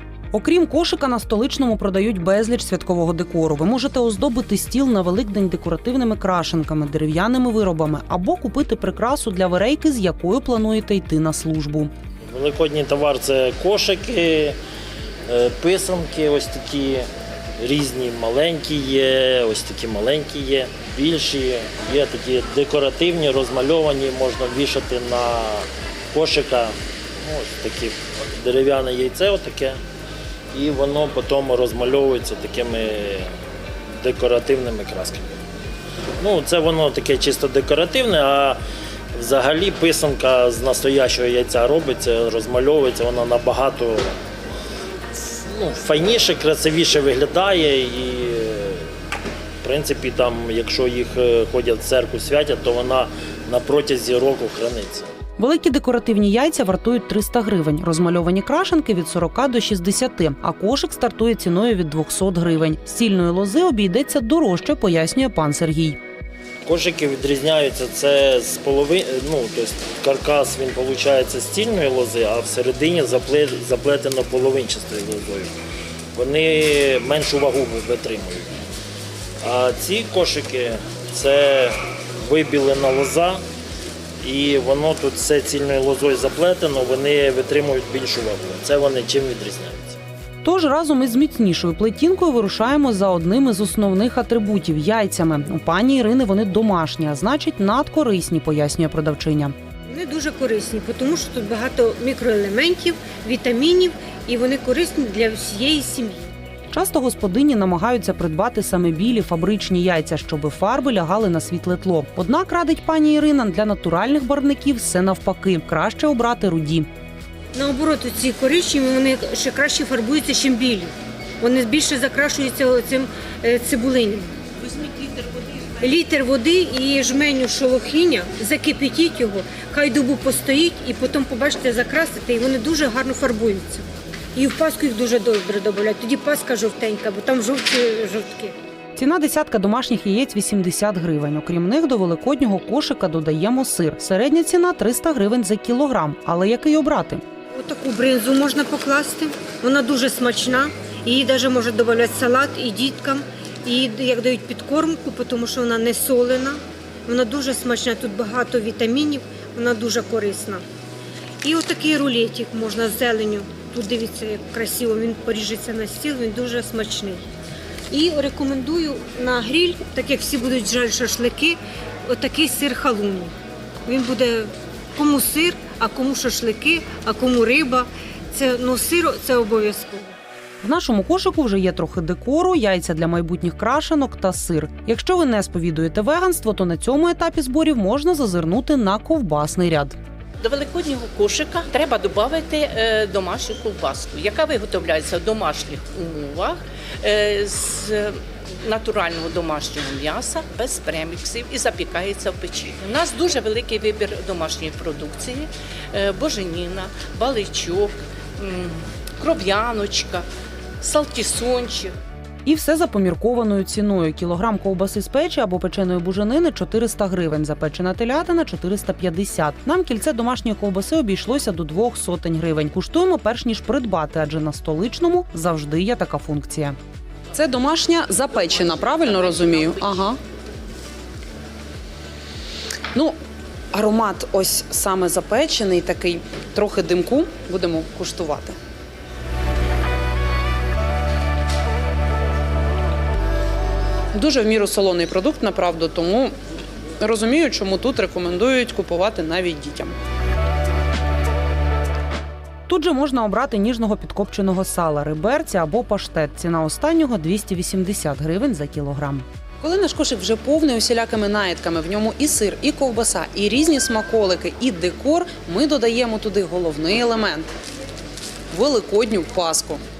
Окрім кошика, на столичному продають безліч святкового декору. Ви можете оздобити стіл на Великдень декоративними крашенками, дерев'яними виробами або купити прикрасу для верейки, з якою плануєте йти на службу. Великодній товар це кошики, е, писанки, ось такі різні маленькі є, ось такі маленькі є, більші, є такі декоративні, розмальовані, можна вішати на кошика. Ну, Ось такі дерев'яне яйце отаке. І воно потім розмальовується такими декоративними красками. Ну, це воно таке чисто декоративне, а взагалі писанка з настоящого яйця робиться, розмальовується, вона набагато ну, файніше, красивіше виглядає і, в принципі, там, якщо їх е, ходять в церкву святять, то вона на протязі року храниться. Великі декоративні яйця вартують 300 гривень, розмальовані крашенки від 40 до 60, а кошик стартує ціною від 200 гривень. З лози обійдеться дорожче, пояснює пан Сергій. Кошики відрізняються це з половини, ну, тобто каркас він виходить з цільної лози, а всередині заплетено половинчастою лозою. Вони меншу вагу витримують. А ці кошики це вибілена лоза, і воно тут все цільною лозою заплетено, вони витримують більшу вагу. Це вони чим відрізняються. Тож разом із міцнішою плетінкою вирушаємо за одним із основних атрибутів яйцями. У пані Ірини вони домашні, а значить надкорисні, пояснює продавчиня. Вони дуже корисні, тому що тут багато мікроелементів, вітамінів, і вони корисні для всієї сім'ї. Часто господині намагаються придбати саме білі фабричні яйця, щоби фарби лягали на світле тло. Однак радить пані Ірина для натуральних барвників все навпаки. Краще обрати руді. Наоборот, ці коричневі вони ще краще фарбуються, ніж білі. Вони більше закрашуються цим цибулиням. Літр води і жменю шолохіня, закипятіть його, хай добу постоїть і потім побачите, закрасите, і вони дуже гарно фарбуються. І в паску їх дуже добре додають. Тоді паска жовтенька, бо там жовті жовтки. Ціна десятка домашніх яєць 80 гривень. Окрім них, до великоднього кошика додаємо сир. Середня ціна 300 гривень за кілограм. Але який обрати? Отаку бринзу можна покласти. Вона дуже смачна. Її навіть можна додати салат і діткам. І як дають підкормку, тому що вона не солена. Вона дуже смачна. Тут багато вітамінів, вона дуже корисна. І отакий рулетик можна з зеленю. Тут дивіться, як красиво він поріжеться на стіл, він дуже смачний. І рекомендую на гриль, так як всі будуть жаль шашлики, отакий сир халуні. Він буде кому сир, а кому шашлики, а кому риба. Це ну сир це обов'язково. В нашому кошику вже є трохи декору, яйця для майбутніх крашенок та сир. Якщо ви не сповідуєте веганство, то на цьому етапі зборів можна зазирнути на ковбасний ряд. До великоднього кошика треба додати е, домашню ковбаску, яка виготовляється в домашніх умовах е, з натурального домашнього м'яса без преміксів і запікається в печі. У нас дуже великий вибір домашньої продукції: е, боженіна, баличок, кров'яночка, салтісончик. І все за поміркованою ціною. Кілограм ковбаси з печі або печеної буженини 400 гривень, запечена телятина 450. Нам кільце домашньої ковбаси обійшлося до двох сотень гривень. Куштуємо перш ніж придбати, адже на столичному завжди є така функція. Це домашня запечена, правильно розумію? Ага. Ну, аромат ось саме запечений, такий трохи димку. Будемо куштувати. Дуже в міру солоний продукт, направду, тому розумію, чому тут рекомендують купувати навіть дітям. Тут же можна обрати ніжного підкопченого сала, риберця або паштет. Ціна останнього 280 гривень за кілограм. Коли наш кошик вже повний усілякими наїдками, в ньому і сир, і ковбаса, і різні смаколики, і декор, ми додаємо туди головний елемент великодню паску.